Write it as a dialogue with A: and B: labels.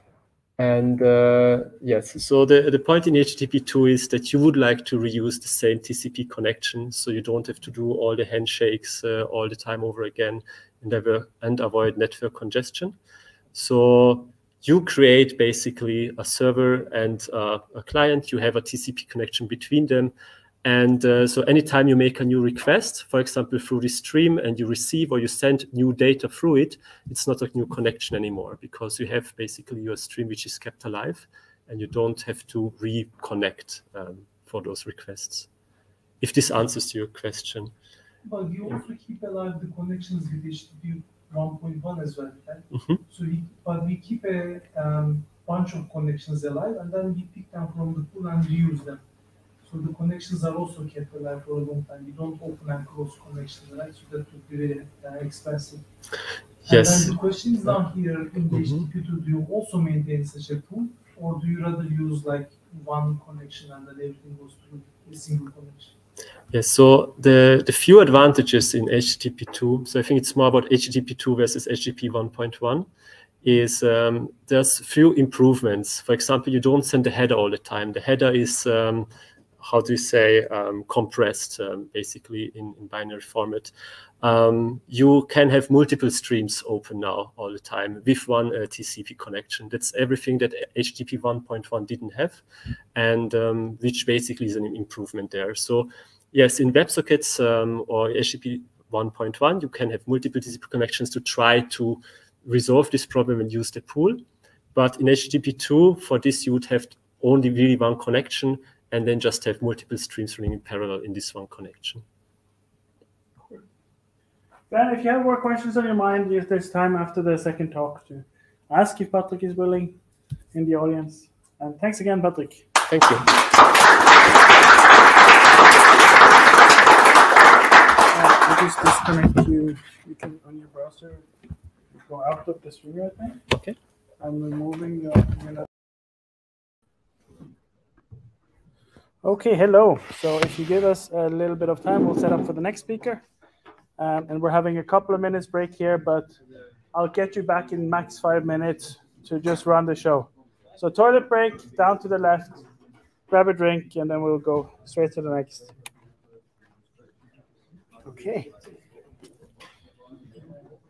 A: And uh, yes, so the, the point in HTTP2 is that you would like to reuse the same TCP connection so you don't have to do all the handshakes uh, all the time over again and, ever, and avoid network congestion. So you create basically a server and uh, a client, you have a TCP connection between them, and uh, so anytime you make a new request, for example, through the stream, and you receive or you send new data through it, it's not a new connection anymore because you have basically your stream which is kept alive and you don't have to reconnect um, for those requests. If this answers to your question.
B: But you also keep alive the connections with HTTP 1.1 as well, right?
A: Mm -hmm.
B: So we, but we keep a um, bunch of connections alive and then we pick them from the pool and reuse them. So the connections are also kept alive for a long time. You don't open and close connections, right? So that would be very uh, expensive. And
A: Yes.
B: then the question is down here in the
A: Mhm.
B: HTTP2, do you also maintain such a pool, or do you rather use like one connection and then everything goes through a single connection?
A: Yes, so the, the few advantages in HTTP2, so I think it's more about HTTP2 versus HTTP 1.1, is um, there's few improvements. For example, you don't send the header all the time. The header is, um, how do you say, um, compressed um, basically in, in binary format. Um, you can have multiple streams open now all the time with one uh, TCP connection. That's everything that HTTP 1.1 didn't have, and um, which basically is an improvement there. So yes, in WebSockets or HTTP 1.1, you can have multiple TCP connections to try to resolve this problem and use the pool. But in HTTP2, for this, you would have only really one connection and then just have multiple streams running in parallel in this one connection.
C: Ben, if you have more questions on your mind, if there's time after the second talk to ask if Patrick is willing in the audience. And thanks again, Patrick.
A: Thank you.
C: Uh, I just disconnect you. You can on your browser go out of the stream right now.
A: Okay.
C: I'm removing the. I'm gonna- Okay, hello. So if you give us a little bit of time, we'll set up for the next speaker. Um, and we're having a couple of minutes break here, but I'll get you back in max five minutes to just run the show. So toilet break, down to the left, grab a drink, and then we'll go straight to the next. Okay.